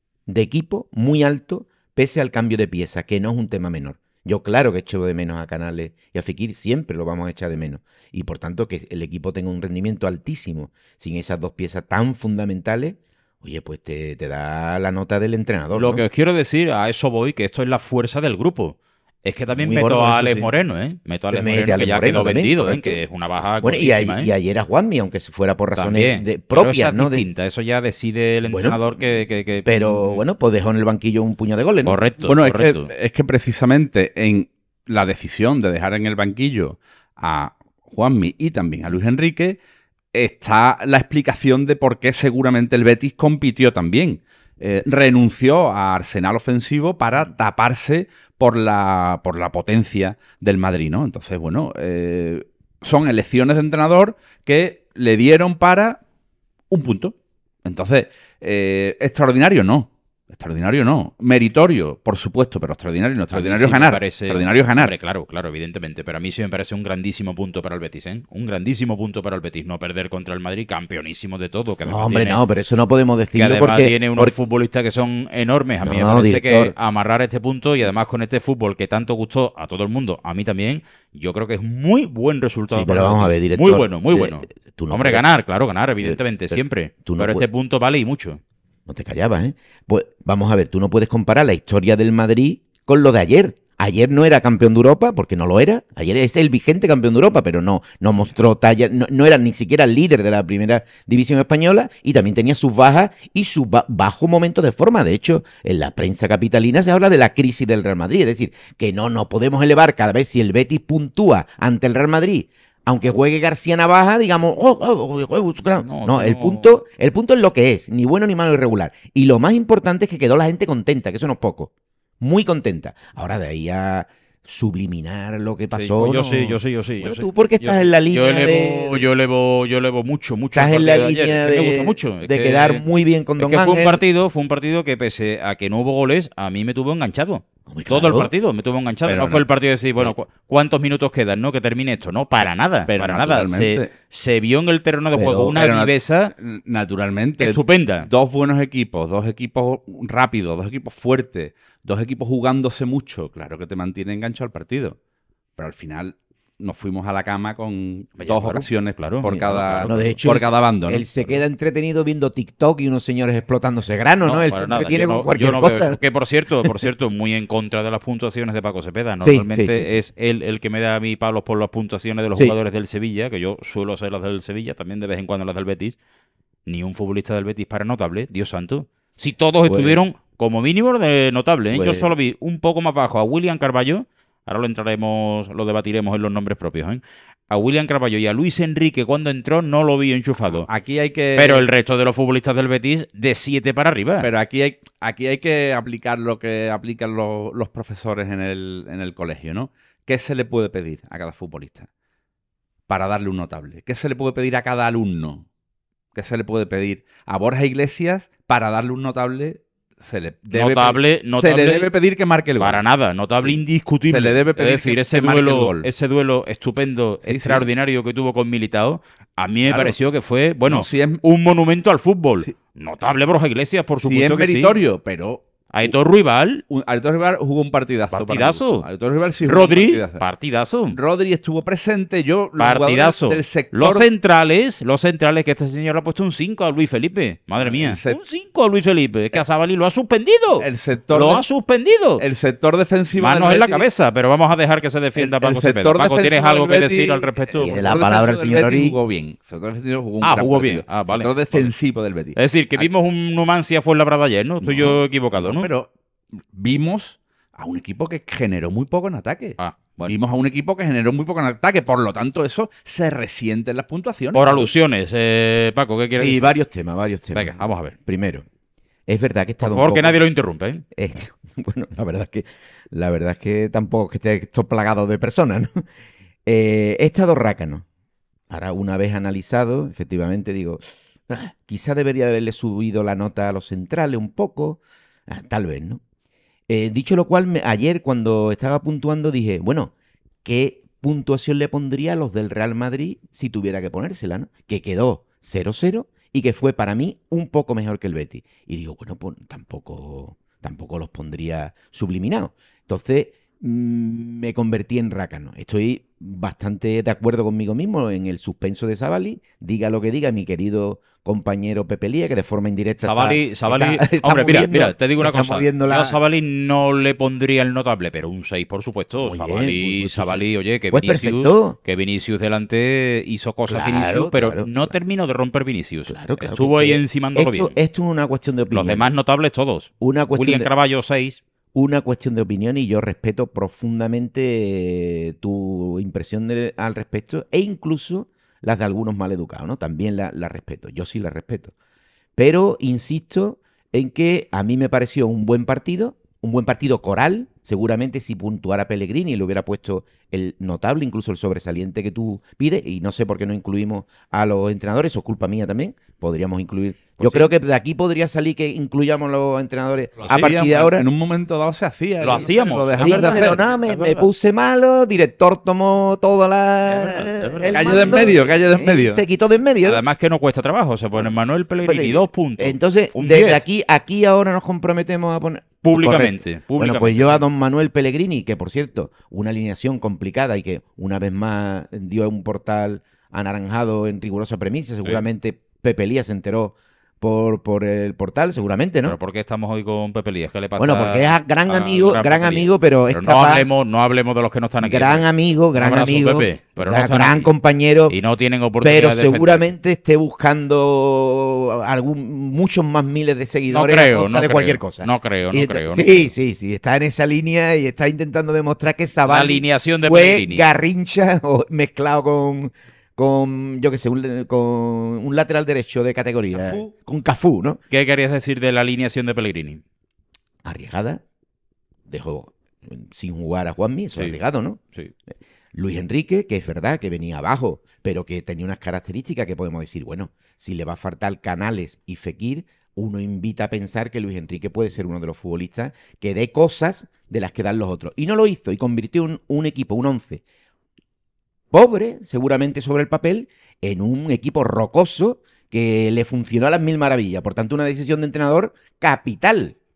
de equipo muy alto, pese al cambio de pieza, que no es un tema menor. Yo claro que echo de menos a Canales y a Fekir, siempre lo vamos a echar de menos. Y por tanto que el equipo tenga un rendimiento altísimo sin esas dos piezas tan fundamentales, oye, pues te, te da la nota del entrenador. Lo ¿no? que os quiero decir, a eso voy, que esto es la fuerza del grupo. Es que también Muy meto gordo, a Alex sí. Moreno, ¿eh? Meto a Alex Moreno, que Alex ya Moreno quedó también, vendido, ¿eh? Que es una baja Bueno, y, a- ¿eh? y ayer a Juanmi, aunque se fuera por razones También. de- Pero propias, esa es ¿no? De- distinta, eso ya decide el Bueno, entrenador que, que- que- pero bueno, pues dejó en el banquillo un puño de goles, ¿no? Correcto, Bueno, es correcto. que, es que precisamente en la decisión de dejar en el banquillo a Juanmi y también a Luis Enrique está la explicación de por qué seguramente el Betis compitió también. Eh, renunció a arsenal ofensivo para taparse por la, por la potencia del Madrid, ¿no? Entonces, bueno, eh, son elecciones de entrenador que le dieron para un punto. Entonces, eh, extraordinario no. Extraordinario no. Meritorio, por supuesto, pero extraordinario no. Extraordinario sí es me ganar. parece- Extraordinario es ganar. Hombre, claro, claro, evidentemente. Pero a mí sí me parece un grandísimo punto para el Betis, ¿eh? Un grandísimo punto para el Betis. No perder contra el Madrid, campeonísimo de todo. Que No, hombre, tiene- no, pero eso no podemos Que decirlo además porque, tiene unos porque- futbolistas que son enormes. A mí me No, parece director. que amarrar este punto y además con este fútbol que tanto gustó a todo el mundo, a mí también, yo creo que es muy buen resultado. Sí, para pero el vamos a ver, director. Muy bueno, muy eh, bueno. tú no Hombre, puedes- ganar, claro, ganar, evidentemente, siempre. tú no pero este punto vale y mucho. No te callabas, ¿eh? Pues vamos a ver, tú no puedes comparar la historia del Madrid con lo de ayer. Ayer no era campeón de Europa, porque no lo era. Ayer es el vigente campeón de Europa, pero no, no mostró talla, no, no era ni siquiera el líder de la primera división española y también tenía sus bajas y su ba- bajo momento de forma. De hecho, en la prensa capitalina se habla de la crisis del Real Madrid. Es decir, que no nos podemos elevar cada vez si el Betis puntúa ante el Real Madrid. Aunque juegue García Navaja, digamos, oh, oh, oh, oh, oh, No, no, el no. punto el punto es lo que es, ni bueno ni malo ni regular. Y lo más importante es que quedó la gente contenta, que eso no es poco. Muy contenta. Ahora de ahí a subliminar lo que pasó. Sí, pues yo no. sí, yo sí, yo sí. Bueno, yo sí. tú porque Yo estás sí. en la línea yo elevo, de- yo elevo, yo elevo mucho, mucho. Estás el en la partido de ayer. línea de, me gusta mucho. Es de que- quedar muy bien con Es Don que fue un Ángel. partido, fue un partido que pese a que no hubo goles, a mí me tuvo enganchado. Hombre, Todo el partido me tuvo enganchado. Pero no, fue el partido de decir, bueno, cu- ¿cuántos minutos quedan, no? Que termine esto. No, para nada, Pero para nada. Se, vio en el terreno de Pero- juego una nat- viveza Naturalmente. estupenda. Dos buenos equipos, dos equipos rápidos, dos equipos fuertes, dos equipos jugándose mucho. Claro que te mantiene enganchado al partido. Pero al final nos fuimos a la cama con Vaya, dos claro, ocasiones claro, por, sí, cada, claro, No, de hecho, por él- cada bando. ¿no? Él se queda entretenido viendo TikTok y unos señores explotándose grano, ¿no? Él se Yo con no- cualquier yo no veo cosa. eso. Que por cierto, por cierto, muy en contra de las puntuaciones de Paco Cepeda. Normalmente sí, sí, sí. es él el que me da a mí palos por las puntuaciones de los Sí. jugadores del Sevilla, que yo suelo ser las del Sevilla, también de vez en cuando las del Betis. Ni un futbolista del Betis para notable, Dios santo. Si todos Pues- estuvieron como mínimo de notable, ¿eh? yo Pues- solo vi un poco más bajo a William Carballo. Ahora lo entraremos, lo debatiremos en los nombres propios. ¿eh? A William Carballo y a Luis Enrique cuando entró no lo vi enchufado. Aquí hay que. Pero el resto de los futbolistas del Betis de 7 para arriba. Pero aquí hay, aquí hay que aplicar lo que aplican los, los profesores en el, en el colegio, ¿no? ¿Qué se le puede pedir a cada futbolista para darle un notable? ¿Qué se le puede pedir a cada alumno? ¿Qué se le puede pedir a Borja Iglesias para darle un notable? Se le debe, notable, se notable. le debe pedir que marque el gol. Para nada, notable indiscutible. Se le debe pedir es decir, que- ese que duelo, ese duelo estupendo, Sí, sí. extraordinario que tuvo con Militao, a mí me Claro. pareció que fue, bueno, No, si es, un monumento al fútbol. Notable Borja Iglesias, por si supuesto que sí. meritorio, pero Aitor Ruibal, un, Aitor Rival jugó un partidazo. Partidazo. Aitor Rival sí jugó un Rodri, partidazo. partidazo. Rodri estuvo presente. Yo, los Partidazo. del sector Los centrales, los centrales, que este señor le ha puesto un 5 a Luis Felipe. Madre mía. El se- Un 5 a Luis Felipe. Es que a Sabali lo ha suspendido. el sector, Lo de- ha suspendido. el sector defensivo. Manos en la cabeza, pero vamos a dejar que se defienda El- el Paco Cepeda. sector Paco, ¿tienes algo que decir al respecto? Y el de la palabra del señor Ori. jugó bien. El sector defensivo jugó un Ah, jugó partido. bien. Ah, El vale. sector defensivo del Betis. Es decir, que vimos un Numancia fue labrada ayer, ¿no? Estoy No, yo equivocado, ¿no? Pero vimos a un equipo que generó muy poco en ataque. Ah, bueno. Vimos a un equipo que generó muy poco en ataque. Por lo tanto, eso se resiente en las puntuaciones. Por alusiones, eh, Paco, ¿qué quieres Sí, decir? varios temas, varios temas. Venga, vamos a ver. Primero, es verdad que he Por favor, que poco- nadie lo interrumpa, ¿eh? Eh, bueno, la verdad es que la verdad es que tampoco es que esté esto plagado de personas, ¿no? Eh, he estado rácano. Ahora, una vez analizado, efectivamente digo, "Ah, quizá debería haberle subido la nota a los centrales un poco, tal vez, ¿no? Eh, dicho lo cual, ayer cuando estaba puntuando dije, bueno, ¿qué puntuación le pondría a los del Real Madrid si tuviera que ponérsela, ¿no? Que quedó 0-0 y que fue para mí un poco mejor que el Betis. Y digo, bueno, pues tampoco, tampoco los pondría subliminados. Entonces me convertí en rácano. Estoy bastante de acuerdo conmigo mismo en el suspenso de Savali. Diga lo que diga mi querido compañero Pepe Lía, que de forma indirecta. Savali, Savali- hombre, mira, mira, te digo una cosa. Yo la- a Savali no le pondría el notable, pero un 6, por supuesto. Savali, oye, que Pues Vinicius, que Vinicius delante hizo cosas Vinicius, pero no terminó de romper Vinicius. Claro, Estuvo ahí Esto, bien. esto es una cuestión de opinión. Los demás notables todos. Una cuestión William Carballo 6. Una cuestión de opinión y yo respeto profundamente eh, tu impresión al respecto e incluso las de algunos maleducados, ¿no? También la respeto, yo sí la respeto. Pero insisto en que a mí me pareció un buen partido, un buen partido coral, seguramente si puntuara Pellegrini le hubiera puesto el notable, incluso el sobresaliente que tú pides, y no sé por qué no incluimos a los entrenadores, eso es culpa mía también, podríamos incluir. Pues yo sí. creo que de aquí podría salir que incluyamos los entrenadores Lo a partir de ahora. En un momento dado se hacía. Lo sé, hacíamos. Lo dejamos de hacer. pero nada, me, me puse malo, director tomó toda la... Calle de en medio, calle de en y medio. Se quitó de en medio. Además que no cuesta trabajo. Se pone Manuel Pellegrini, Pellegrini. dos puntos. Entonces, desde 10. aquí, aquí ahora nos comprometemos a poner... públicamente. Públicamente, Bueno, pues yo a don Manuel Pellegrini, que por cierto, una alineación complicada y que una vez más dio un portal anaranjado en rigurosa premisa, seguramente Pepe Lía se enteró por, por el portal, seguramente, ¿no? Pero ¿por qué estamos hoy con Pepe Lías? ¿Qué le pasa? Bueno, porque es gran amigo, gran, Lías? amigo, pero es Pero no hablemos, no hablemos de los que no están aquí. gran amigo, gran abrazo, amigo, Pepe, pero no gran, gran aquí. compañero, Y no tienen oportunidad pero de seguramente esté buscando algún, muchos más miles de No seguidores a creo, no de creo. cualquier cosa. No creo, no creo. no sí, creo. sí, sí, está en esa línea y está intentando demostrar que La Savali alineación de fue Pellegrini. Garrincha o mezclado con, con yo qué sé, un, con un lateral derecho de categoría. Cafú. Con Cafú, ¿no? ¿Qué querías decir de la alineación de Pellegrini? Arriesgada. Dejó sin jugar a Juanmi, eso es Sí. arriesgado, ¿no? Sí. Luis Enrique, que es verdad que venía abajo, pero que tenía unas características que podemos decir, bueno, si le va a faltar Canales y Fekir, uno invita a pensar que Luis Enrique puede ser uno de los futbolistas que dé cosas de las que dan los otros. Y no lo hizo y convirtió un, un equipo, un once pobre, seguramente sobre el papel, en un equipo rocoso que le funcionó a las mil maravillas. Por tanto, una decisión de entrenador capital,